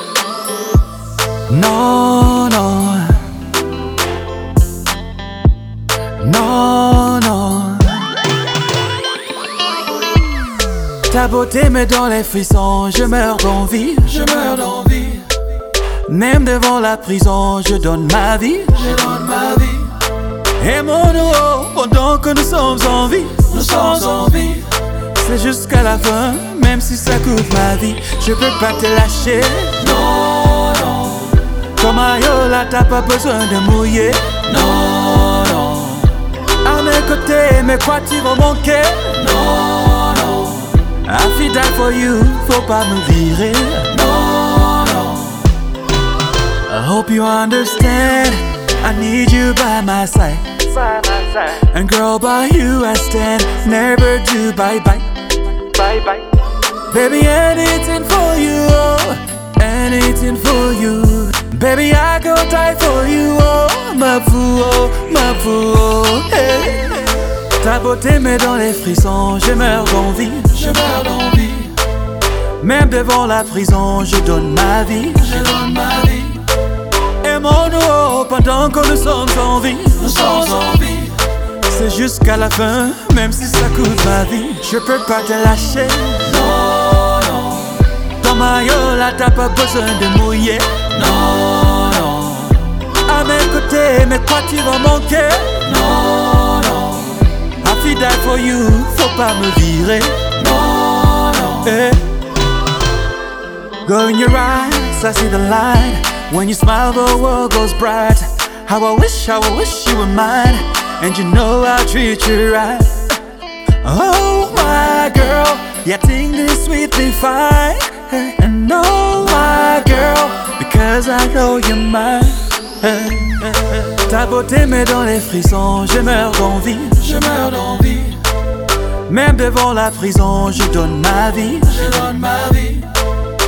No, no. Non, non. Ta beauté me donne les frissons, je meurs d'envie, je meurs d'envie. Même devant la prison, je donne ma vie, je donne ma vie. Et mon eau, pendant que nous sommes en vie, nous sommes en vie. C'est jusqu'à la fin, même si ça coûte ma vie, je peux pas te lâcher. Non, non. Comme Ayola, t'as pas besoin de mouiller. Non, non. À mes côtés, mais quoi tu vas manquer? Non, non. I feel that for you, faut pas me virer. Non, non. I hope you understand. I need you by my side. And girl, by you I stand. Never do bye bye. Bye bye. Baby, anything for you, oh, anything for you. Baby, I go die for you, oh, ma fou, oh, ma fou, oh, hey. Ta beauté met dans les frissons, je meurs d'envie, je meurs d'envie. Même devant la prison, je donne ma vie, je donne ma vie. Et mon eau, pendant que nous sommes en vie, nous sommes en vie. C'est jusqu'à la fin, même si ça coûte ma vie, je peux pas te lâcher. Non, non. Dans ma yola, t'as pas besoin de mouiller. Non, non. À mes côtés, mais quoi tu vas manquer? Non, non. I feel that for you, faut pas me virer. Non, non. Eh. Go in your eyes, I see the light. When you smile, the world goes bright. How I wish, how I wish you were mine. And you know I'll treat you right. Oh, my girl, your thing is sweetly fine. And oh, my girl, because I know you're mine. Ta beauté met dans les frissons, je meurs d'envie, je meurs d'envie. Même devant la prison, je donne ma vie, je donne ma vie.